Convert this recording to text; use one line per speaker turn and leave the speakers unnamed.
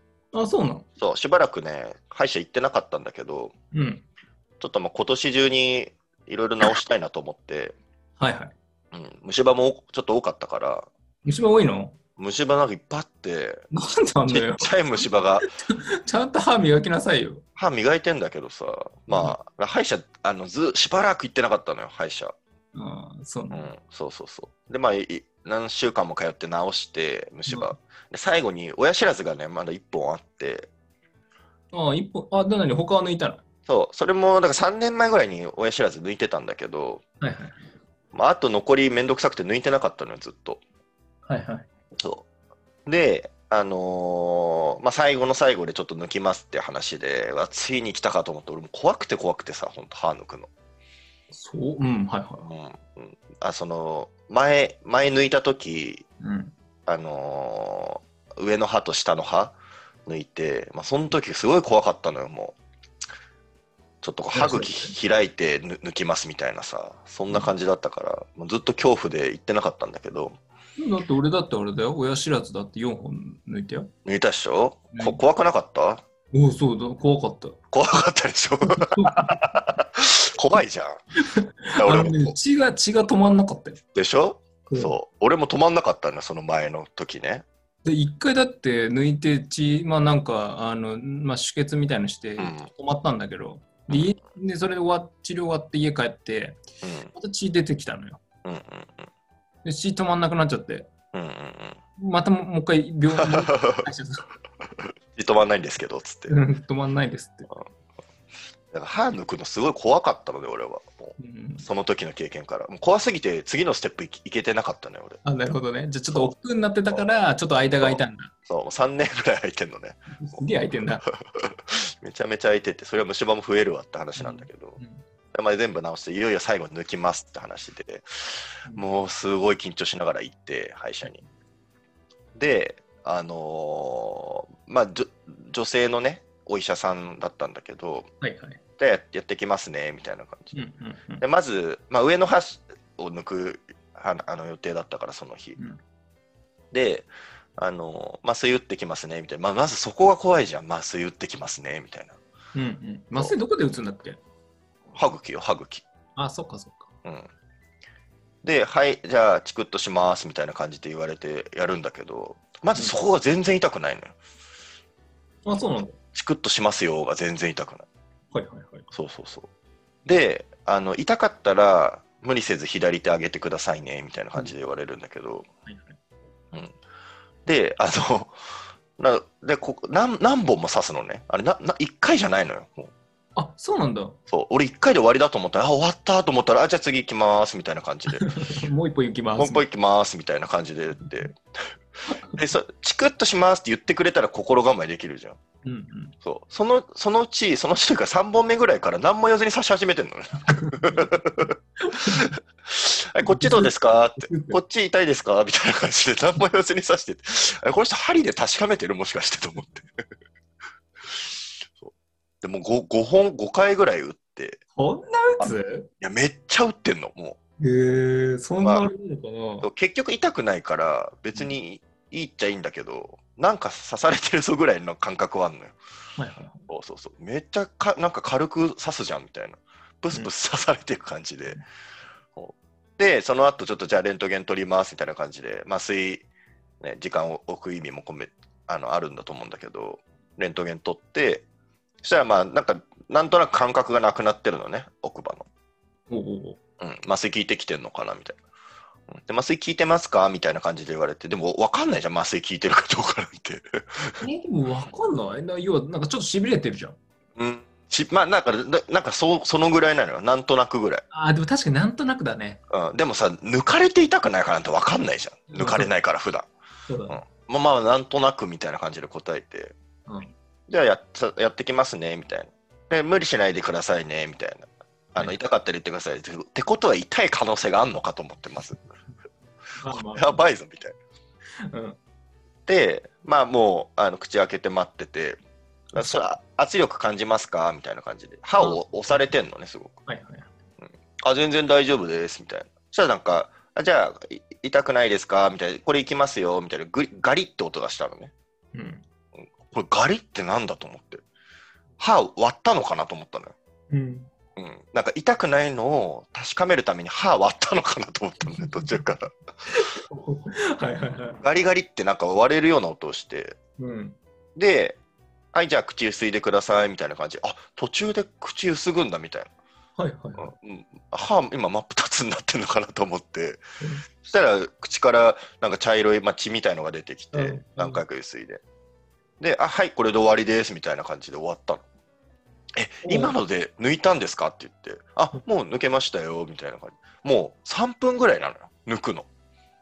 あ、そうなの
そう、しばらくね、歯医者行ってなかったんだけど、
うん。
ちょっともう今年中にいろいろ直したいなと思って、
はいはい。
うん、虫歯もちょっと多かったから、
虫歯多いの
虫歯なんかいっぱいあって、
なんであん
ち
だ
っ
よ。
ちゃい虫歯が、
ちゃんと歯磨きなさいよ。
歯磨いてんだけどさ、まあ、歯医者、あのずしばらく行ってなかったのよ、歯医者。
ああ、そう
う
なの。
ん、そうそうそう。で、まあ、い何週間も通って直して、虫歯。
うん
で最後に親知らずがね、まだ1本あって、
ああ、一本。あ、で、何他は抜いたの
そう、それも、だから3年前ぐらいに親知らず抜いてたんだけど、
はいはい。
まあ、あと残りめんどくさくて抜いてなかったのよ、ずっと。
はいはい。
そう。で、あのーまあ、最後の最後でちょっと抜きますって話で、わついに来たかと思って、俺も怖くて怖くてさ、ほんと歯抜くの。
そう、うん、はいは
うん。うんあ、その、前、前抜いた時、
い。うん。
あのー上の歯と下の歯抜いて、まあ、その時すごい怖かったのよ、もう。ちょっとこう歯茎開いてぬ抜きますみたいなさ、そんな感じだったから、もうずっと恐怖で言ってなかったんだけど、
だって俺だってあれだよ。親知らずだって4本抜いたよ。
抜いたっしょ、こ
うん
怖くなかった
おお、そうだ。怖かった。
怖かったでしょ怖いじゃん。
あ
俺
のね
も
血が、血が止まんなかったよ。
でしょ、そう。俺も止まんなかったんだ、その前の時ね。
で、一回だって抜いて血、まあなんか、あの、まあ止血みたいのして、
うん
止まったんだけど、で家で、それで終わっ治療終わって家帰って、また血出てきたのよ。
うんうん
で、血止まんなくなっちゃって、
うんうんうんうん。
またももう一回病院 に
止まんないんですけど、つって。
うん止まんないですって。
だから歯抜くのすごい怖かったので俺はも
うん
うその時の経験からもう怖すぎて次のステップいいけてなかったね俺
あなるほどね。じゃあちょっと億劫になってたから、ちょっと間が空いたんだ。
そうもう3年ぐらい空いてんのね
すげえ空いてんだ。
めちゃめちゃ空いててそれは虫歯も増えるわって話なんだけど、まあ、全部直していよいよ最後抜きますって話でもうすごい緊張しながら行って歯医者にであのーまあじょ女性のねお医者さんだったんだけど
はいはい。
じゃあややってきますねみたいな感じで
うんうんうん
でまず、まあ、上の歯を抜くあのあの予定だったからその日、
うん
であの麻酔打ってきますねみたいな、まあ、まずそこが怖いじゃん麻酔打ってきますねみたいな
うんうん。麻酔どこで打つんだっけ
歯茎よ歯茎
あ、そっかそっか。
うんではいじゃあチクッとしますみたいな感じで言われてやるんだけどまずそこが全然痛くないのよ
あ、そうなんだ。
チクッとしますよが全然痛くない
はいはいはい。
そうそうそうであの痛かったら無理せず左手上げてくださいねみたいな感じで言われるんだけど、
はいはい
で、あの、なでこ何何本も刺すのね。あれなな、1回じゃないのよ。もう
あ、そうなんだ。
そう俺1回で終わりだと思ったら、あ、終わったと思ったら、あ、じゃあ次行きますみたいな感じで、
もう一本行きます。
もう一歩行きますみたいな感じでって。でそ、チクッとしますって言ってくれたら心構えできるじゃん。
うんうん。
そうそのそのうち、そのうちというか3本目ぐらいから何も言わずに刺し始めてんのね。はいこっちどうですかって、こっち痛いですかみたいな感じで何も言わずに刺してて、あれこの人、針で確かめてるもしかしてと思って。そうでも 5, 5本、5回ぐらい打って、
こんな打つ
いやめっちゃ打ってんの、も
へえー、そんなあれなの
う
か
そう。結局痛くないから、別にいいっちゃいいんだけど、なんか刺されてるぞぐらいの感覚はあんのよ。
な。はいはいはい。
そうそうそうめっちゃかなんか軽く刺すじゃんみたいなプスプス刺されていく感じで、そうでその後ちょっとじゃあレントゲン取りますみたいな感じで麻酔、ね、時間を置く意味も込めあのあるんだと思うんだけどレントゲン取ってそしたらまあなんかなんとなく感覚がなくなってるのね奥歯の、
おうおう
うん、麻酔効いてきてんのかなみたいな。うんで麻酔効いてますかみたいな感じで言われてでも分かんないじゃん麻酔効いてるかどうかなんて
えーでもわかんないな。要は、なんかちょっと痺れてるじゃん。
うん、しまあなんかななんかそうそのぐらいなのよなんとなくぐらい、
あー、でも確かになんとなくだね。
うん、でもさ抜かれて痛くないかなんて分かんないじゃん抜かれないから普段
そうだね。
まあまあなんとなくみたいな感じで答えて、
うん
じゃあやっさやってきますねみたいなで無理しないでくださいねみたいなあの
はい
痛かったら言ってくださいってってことは痛い可能性があるのかと思ってます
まあま
やばいぞみたいな
あうん
でまあもうあの口開けて待っててそれ圧力感じますかみたいな感じで歯を押されてんのねすごく
はいはい。
あ、全然大丈夫です、みたいな。そしたらなんか、あじゃあ、い痛くないですかみたいな、これいきますよみたいな、ぐガリって音がしたのね。
うん。
これガリってなんだと思って。歯を割ったのかなと思ったのよ。
うん。
うん、なんか痛くないのを確かめるために歯割ったのかなと思ったのね、途中から。
はいはいはい。
ガリガリってなんか割れるような音をして、
うん。
で、はい、じゃあ口薄いでくださいみたいな感じ。あ、途中で口薄ぐんだみたいな。
はいはいはい。
うん、歯今真っ二つになってるのかなと思ってそしたら口からなんか茶色い、まあ、血みたいのが出てきて、
うん
何回かゆすいでで「あはいこれで終わりです」みたいな感じで終わったの。え
うん
今ので抜いたんですかって言って「あもう抜けましたよ」みたいな感じもう3分ぐらいなのよ抜くの